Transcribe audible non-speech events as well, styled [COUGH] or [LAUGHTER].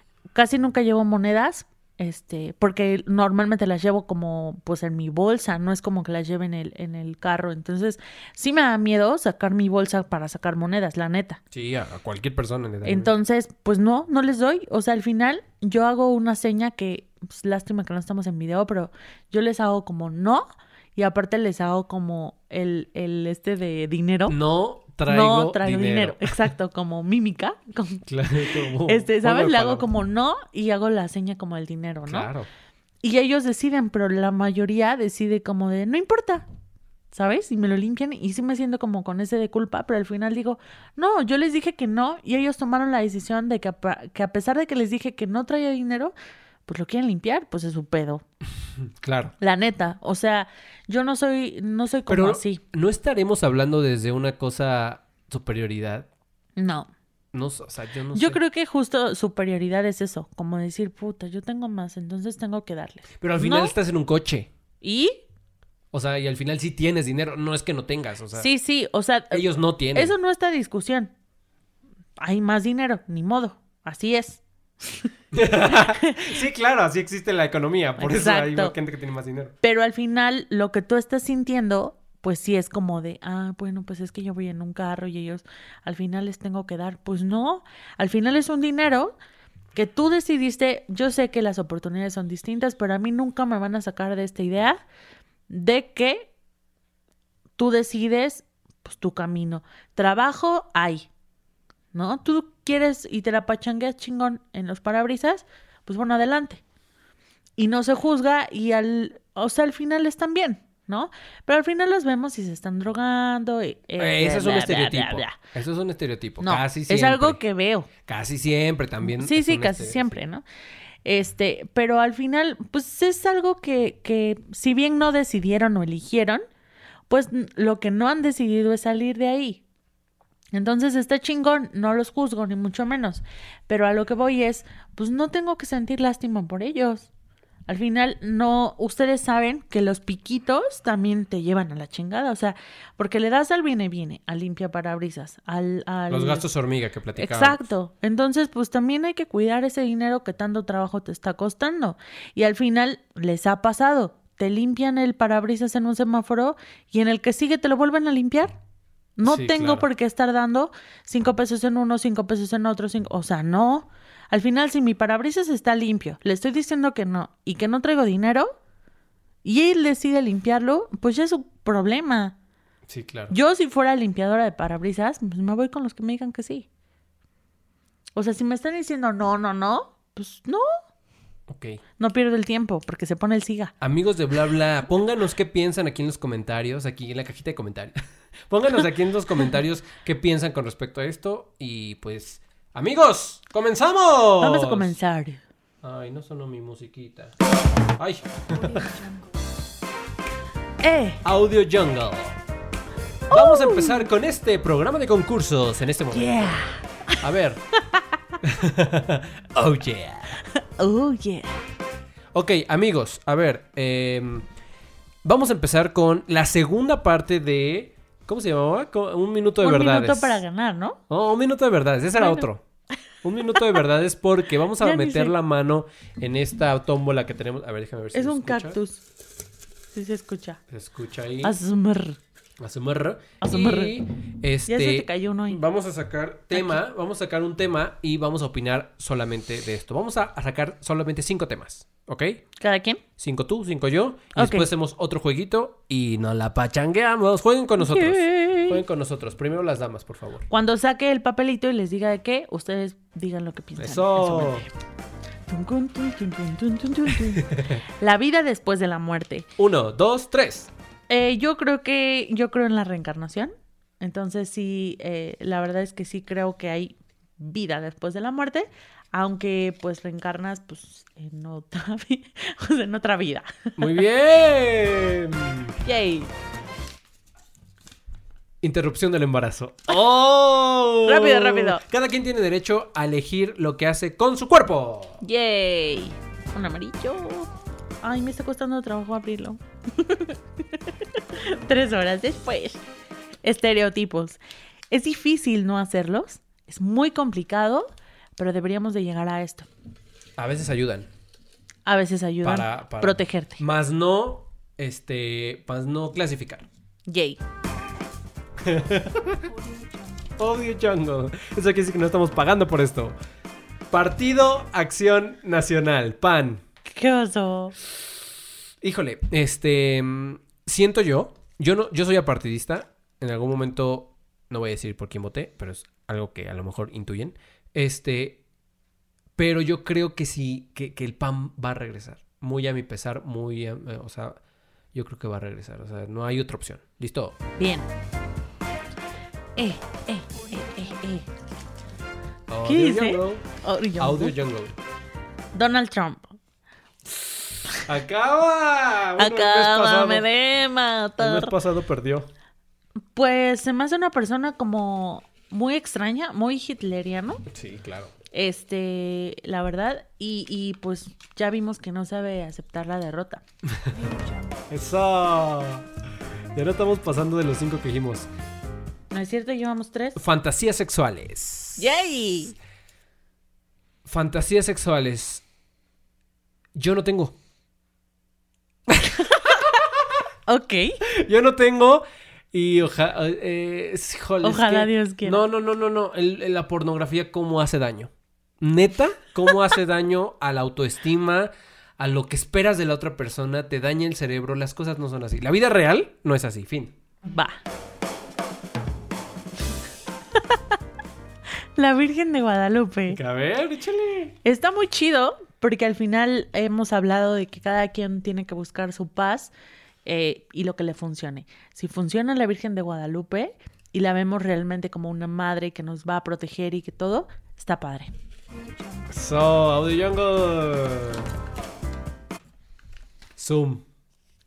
Casi nunca llevo monedas, este, porque normalmente las llevo como pues en mi bolsa, no es como que las lleve en el, en el carro. Entonces, sí me da miedo sacar mi bolsa para sacar monedas, la neta. Sí, a, a cualquier persona le da. Entonces, pues no, no les doy. O sea, al final yo hago una seña que, pues, lástima que no estamos en video, pero yo les hago como no y aparte les hago como el, el este de dinero. no traigo, no traigo dinero. [LAUGHS] Exacto, como mímica. como- [LAUGHS] Claro, como- [LAUGHS] este, ¿sabes? juego de Le hago palabras. como no y hago la seña como el dinero, ¿no? Claro. Y ellos deciden, pero la mayoría decide como de, no importa, ¿sabes? Y me lo limpian y sí me siento como con ese de culpa, pero al final digo, no, yo les dije que no y ellos tomaron la decisión de que a, pa- que a pesar de que les dije que no traía dinero, pues lo quieren limpiar, pues es su pedo. Claro. La neta, o sea, yo no soy, no soy como Pero así, no estaremos hablando desde una cosa superioridad. no. No, s- o sea, yo no yo sé. creo que justo superioridad es eso, como decir, puta, yo tengo más, entonces tengo que darles. Pero al final No. estás en un coche. Y O sea, y al final sí tienes dinero. No es que no tengas. O sea, sí, sí, o sea, ellos no tienen. [LAUGHS] Eso no está discusión. Hay más dinero, ni modo. Así es. Sí, claro, así existe la economía. por eso hay Exacto. gente que tiene más dinero. Pero al final, lo que tú estás sintiendo, pues sí es como de, ah, bueno, pues es que yo voy en un carro y ellos al final les tengo que dar. Pues no, al final es un dinero que tú decidiste. Yo sé que las oportunidades son distintas, pero a mí nunca me van a sacar de esta idea de que tú decides pues tu camino. Trabajo hay, ¿no? Tú quieres y te la pachangueas chingón en los parabrisas, pues bueno, adelante. Y no se juzga y al, o sea, al final están bien, ¿no? Pero al final los vemos y se están drogando. Y, Eh, ese es un bla, bla, estereotipo. bla, bla. Eso es un estereotipo. No, casi es siempre. algo que veo. Casi siempre también. Sí, es sí, un casi estere- siempre, ¿no? Este, pero al final, pues es algo que, que si bien no decidieron o eligieron, pues n- lo que no han decidido es salir de ahí. Entonces está chingón, no los juzgo, ni mucho menos. Pero a lo que voy es, pues no tengo que sentir lástima por ellos. Al final, no, ustedes saben que los piquitos también te llevan a la chingada. O sea, porque le das al viene, viene, al limpia parabrisas, al, al Los gastos hormiga que platicábamos. Exacto. Entonces, pues también hay que cuidar ese dinero que tanto trabajo te está costando. Y al final les ha pasado. Te limpian el parabrisas en un semáforo y en el que sigue te lo vuelven a limpiar. No Sí, tengo claro. por qué estar dando cinco pesos en uno, cinco pesos en otro, cinco. O sea, no. Al final, si mi parabrisas está limpio, le estoy diciendo que no y que no traigo dinero y él decide limpiarlo, pues ya es su problema. Sí, claro. Yo si fuera limpiadora de parabrisas, pues me voy con los que me digan que sí. O sea, si me están diciendo no, no, no, pues no, Ok. no pierdo el tiempo porque se pone el siga. Amigos de bla bla, pónganos qué piensan aquí en los comentarios, aquí en la cajita de comentarios. [LAUGHS] Pónganos aquí en los comentarios qué piensan con respecto a esto y pues amigos, comenzamos. Vamos a comenzar. Ay, no sonó mi musiquita. Ay, Eh, Audio Jungle. Vamos a empezar con este programa de concursos en este momento. yeah. A ver. [LAUGHS] oh yeah. Oh, yeah. Ok, amigos, a ver. em, vamos a empezar con la segunda parte de. ¿Cómo se llamaba? Co- Un minuto de Un verdades. minuto para ganar, ¿no? No, un minuto de verdades. Ese era Bueno. otro. Un minuto de verdades porque vamos a [LAUGHS] Ya ni meter sé. la mano en esta tómbola que tenemos. A ver, déjame ver si es se un escucha. cactus. Sí se escucha. Se escucha ahí. Asmr. Azumarra. Azumarra. Y este, Ya se te cayó uno ahí. Vamos a sacar tema, vamos a sacar un tema y vamos a opinar solamente de esto. Vamos a a sacar solamente cinco temas, ¿ok? ¿Cada quien? Cinco tú, cinco yo. Y Ok. después hacemos otro jueguito y nos la pachangueamos. Jueguen con nosotros. Yay. Jueguen con nosotros. Primero las damas, por favor. Cuando saque el papelito y les diga de qué, ustedes digan lo que piensan. en su Eso. mente. Tun, tun, tun, tun, tun, [LAUGHS] tun, tun, tun. La vida después de la muerte. Uno, dos, tres. Eh, yo creo que yo creo en la reencarnación. Entonces sí, eh, la verdad es que sí creo que hay vida después de la muerte, aunque pues reencarnas pues en otra, [LAUGHS] vi- o sea, en otra vida. Muy bien. [LAUGHS] Yay. Interrupción del [LAUGHS] embarazo. ¡Oh! Rápido, rápido. Cada quien tiene derecho a elegir lo que hace con su cuerpo. Yay. Un amarillo. Ay, me está costando trabajo abrirlo. [LAUGHS] Tres horas después. Estereotipos. Es difícil no hacerlos. Es muy complicado, pero deberíamos de llegar a esto. A veces ayudan. A veces ayudan Para- para- protegerte. Más no, este, más no clasificar. Yay. Obvio, Chango. Eso quiere decir que no estamos pagando por esto. Partido Acción Nacional, PAN. Qué oso. Híjole, este, mm, siento yo, yo no, yo soy apartidista. En algún momento, no voy a decir por quién voté, pero es algo que a lo mejor intuyen. Este, pero yo creo que sí, que, que el PAN va a regresar. Muy a mi pesar, muy, a- eh, o sea, yo creo que va a regresar. O sea, no hay otra opción. Listo. Bien. Eh, eh, eh, eh, eh. Oh, Audio ¿Qué dice? Jungle. Orillón. Audio Jungle. Donald Trump. Acaba. Bueno, el mes pasado- Acábame de El mes matar. pasado perdió. Pues se me hace una persona como muy extraña, muy hitleriano. Sí, claro. Este, la verdad. Y, y pues ya vimos que no sabe aceptar [LAUGHS] la derrota. Eso. Ya no estamos pasando de los cinco que dijimos. ¿No es cierto? Llevamos tres. Fantasías sexuales. ¡Yay! Fantasías sexuales. Yo no tengo. Ok. [LAUGHS] Yo no tengo. Y ojalá. Eh, es- híjole, es Ojalá que- Dios quiera. No, no, no, no, no. El- el- la pornografía, ¿cómo hace daño? Neta, ¿cómo [LAUGHS] hace daño a la autoestima? A lo que esperas de la otra persona, te daña el cerebro, las cosas no son así. La vida real no es así, fin. Va. La Virgen de Guadalupe. A ver, échale. Está muy chido porque al final hemos hablado de que cada quien tiene que buscar su paz eh, y lo que le funcione. Si funciona la Virgen de Guadalupe y la vemos realmente como una madre que nos va a proteger y que todo, está padre. So, Audio Jungle. Zoom.